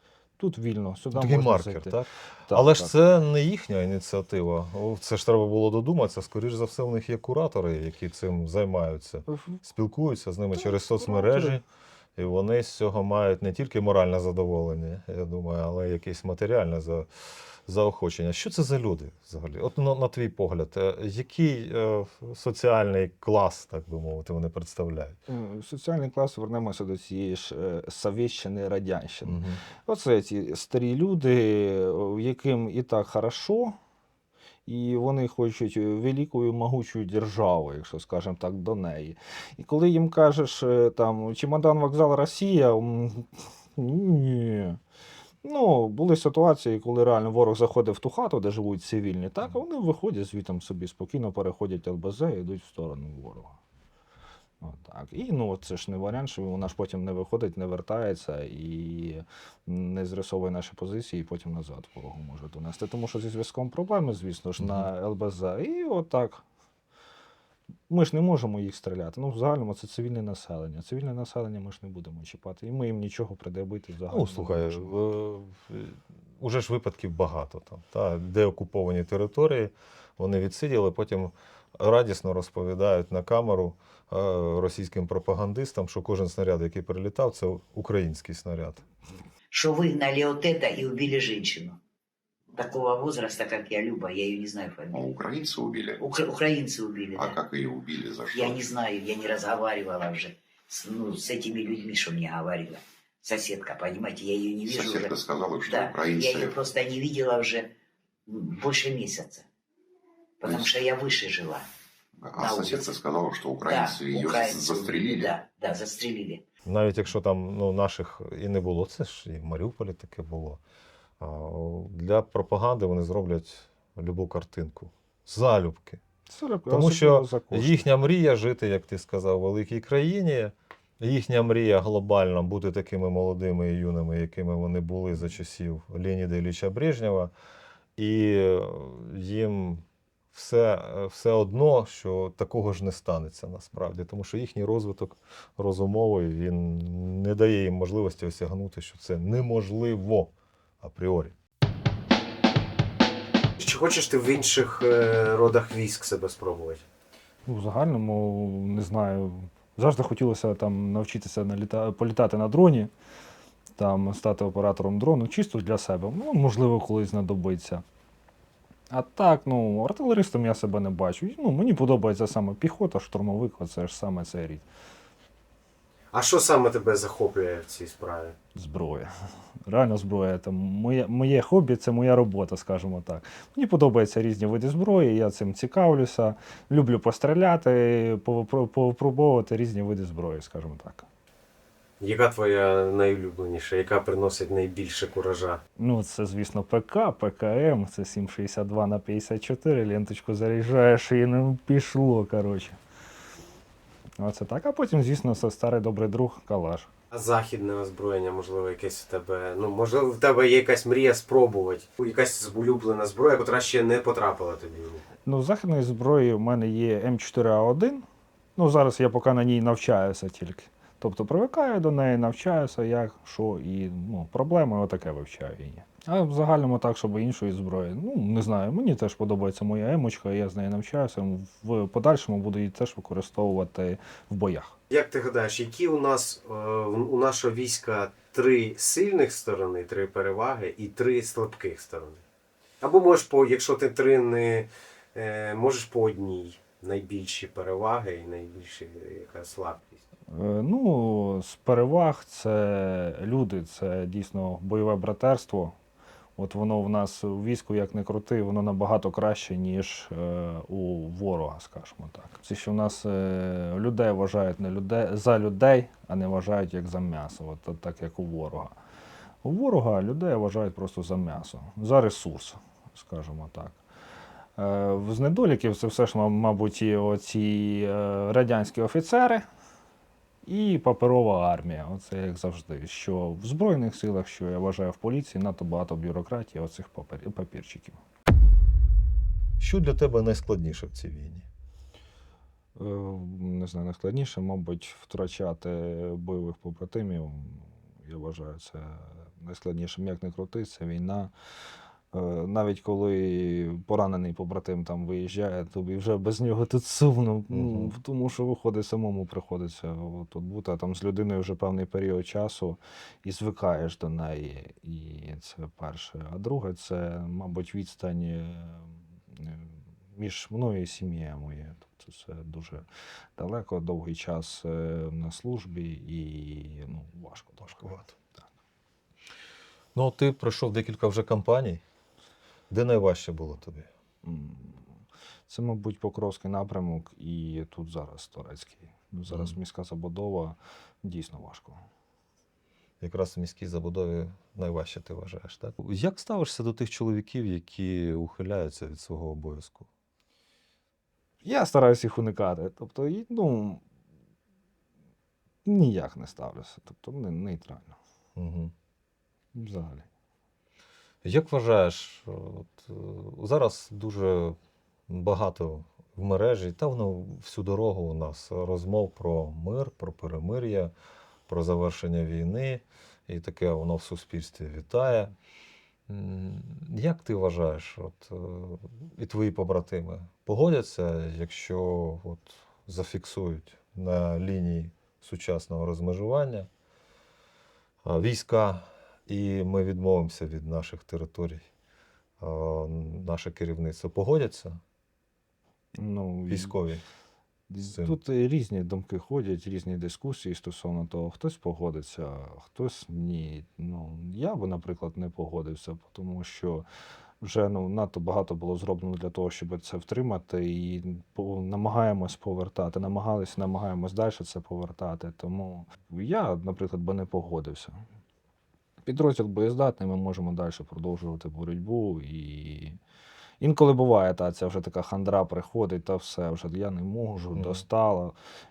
Тут вільно, сюди Такий можна маркер, зайти. так? Так, Але ж це не їхня ініціатива. Це ж треба було додуматися. Скоріше за все, у них є куратори, які цим займаються. спілкуються з ними Так, через куратори. І вони з цього мають не тільки моральне задоволення, я думаю, але й якесь матеріальне за, заохочення. Що це за люди взагалі? От на, на твій погляд, е, який е, соціальний клас, так би мовити, вони представляють? Е, Соціальний клас вернемося до цієї ж е, Радянщини. Мгм. Оце ці старі люди, яким і так хорошо, і вони хочуть великою могучою державу, якщо скажемо так, до неї. І коли їм кажеш е, там чемодан вокзал Росія, ні. Ну, були ситуації, коли реально ворог заходив в ту хату, де живуть цивільні, так, а вони виходять звітом собі спокійно переходять ЛБЗ і йдуть в сторону ворога. Отак. І ну, це ж не варіант, що вона ж потім не виходить, не вертається і не зрисовує наші позиції, і потім назад ворогу може донести. Тому що зі зв'язком проблеми, звісно ж, на ЛБЗ. І отак. Ми ж не можемо їх стріляти. Ну, в загальному це цивільне населення. Цивільне населення ми ж не будемо чіпати. І ми їм нічого придобити взагалі. Ну, слухай, уже ж випадків багато там, та де окуповані території, вони відсиділи, потім радісно розповідають на камеру е, російським пропагандистам, що кожен снаряд, який прилітав, це український снаряд. Що вигнали от і убили жінку. такого возраста, как я, Люба, я ее не знаю фамилию. А ну, украинцы убили? Укра- украинцы убили, А да. как ее убили? За что? Я не знаю, я не разговаривала уже с, ну, с этими людьми, что мне говорили соседка, понимаете, я ее не вижу соседка уже. сказала, что да, украинцы... я ее просто не видела уже больше месяца, потому есть... что я выше жила. А соседка сказала, что українці да, її українці, застрілили. Да, да, застрілили. Навіть якщо там ну, наших і не було, це ж і в Маріуполі таке було. Для пропаганди вони зроблять любу картинку. Залюбки. Залюбки. Тому що їхня мрія жити, як ти сказав, в великій країні. Їхня мрія глобальна бути такими молодими і юними, якими вони були за часів Леоніда Ілліча Брежнєва. І е, їм все, е, все одно, що такого ж не станеться насправді, тому що їхній розвиток розумовий він не дає їм можливості осягнути, що це неможливо апріорі. Чи хочеш ти в інших е, родах військ себе спробувати? Ну, в загальному, не знаю. Завжди хотілося там навчитися наліта... політати на дроні, там стати оператором дрону, чисто для себе. Ну, можливо, колись знадобиться. А так, ну, артилеристом я себе не бачу. Ну, мені подобається саме піхота, штурмовик, оце ж саме цей рід. А що саме тебе захоплює в цій справі? Зброя. Реально зброя. Це моє, моє хобі, це моя робота, скажімо так. Мені подобаються різні види зброї, я цим цікавлюся. Люблю постріляти, повипробовувати різні види зброї, скажімо так. Яка твоя найулюбленіша, яка приносить найбільше куража? Ну, це, звісно, ПК, ПКМ, це 7,62 на 54, ленточку заряджаєш і ну, пішло, коротше. Оце так. А потім, звісно, це старий добрий друг Калаш. А західне озброєння, можливо, якесь в тебе. Ну, можливо, в тебе є якась мрія спробувати. Якась улюблена зброя, яка ще не потрапила тобі. Ну, західної зброї в мене є М4А1. Ну, зараз я поки на ній навчаюся тільки. Тобто привикаю до неї, навчаюся, як, що, і ну, проблеми отаке вивчаю її. А в загальному так, щоб іншої зброї. Ну, не знаю, мені теж подобається моя емочка, я з нею навчаюся. В подальшому буду її теж використовувати в боях. Як ти гадаєш, які у нас е, у нашого війська три сильних сторони, три переваги і три слабких сторони? Або можеш по, якщо ти три не е, можеш по одній найбільші переваги і найбільші яка слабкість. Е, Ну, з переваг це люди, це дійсно бойове братерство. От воно в нас у війську, як не крути, воно набагато краще, ніж е, у ворога, скажімо так. Це що в нас е, людей вважають не людей, за людей, а не вважають як за м'ясо, от, так як у ворога. У ворога людей вважають просто за м'ясо, за ресурс, скажімо так. З недоліків це все ж, мабуть, і оці радянські офіцери, і паперова армія. Оце як завжди. Що в Збройних силах, що я вважаю в поліції, надто багато бюрократії, оцих папер... папірчиків. Що для тебе найскладніше в цій війні? Е, Не знаю, найскладніше, мабуть, втрачати бойових побратимів. Я вважаю, це найскладнішим. Як не крути, це війна. Е, Навіть коли поранений побратим там виїжджає, тобі вже без нього тут сумно, ну, Мгм. тому що виходить самому приходиться тут бути, а там з людиною вже певний період часу і звикаєш до неї. І це перше. А друге, це, мабуть, відстань е, е, між мною і сім'єю моєю. Тобто це дуже далеко, довгий час на службі і ну, важко. Важкувато. Ну, ти пройшов декілька вже кампаній. Де найважче було тобі? Це, мабуть, Покровський напрямок і тут зараз Турецький. Ну, Зараз Мгм. міська забудова дійсно важко. Якраз в міській забудові найважче ти вважаєш, так? Як ставишся до тих чоловіків, які ухиляються від свого обов'язку? Я стараюся їх уникати. Тобто, ну, ніяк не ставлюся. Тобто, не, нейтрально. Угу. Взагалі. Як вважаєш, от, е, зараз дуже багато в мережі, та воно всю дорогу у нас розмов про мир, про перемир'я, про завершення війни, і таке воно в суспільстві вітає. Як ти вважаєш, от, е, і твої побратими погодяться, якщо от, зафіксують на лінії сучасного розмежування війська, і ми відмовимося від наших територій? Наше керівництво погодяться Ну, військові? Тут різні думки ходять, різні дискусії стосовно того, хтось погодиться, хтось ні. Ну, я би, наприклад, не погодився, тому що вже ну, надто багато було зроблено для того, щоб це втримати, і намагаємось повертати, намагалися, намагаємось далі це повертати. Тому я, наприклад, би не погодився. Підрозділ боєздатний, ми можемо далі продовжувати боротьбу і. Інколи буває, та ця вже така хандра приходить, та все, вже я не можу, Мгм. достала,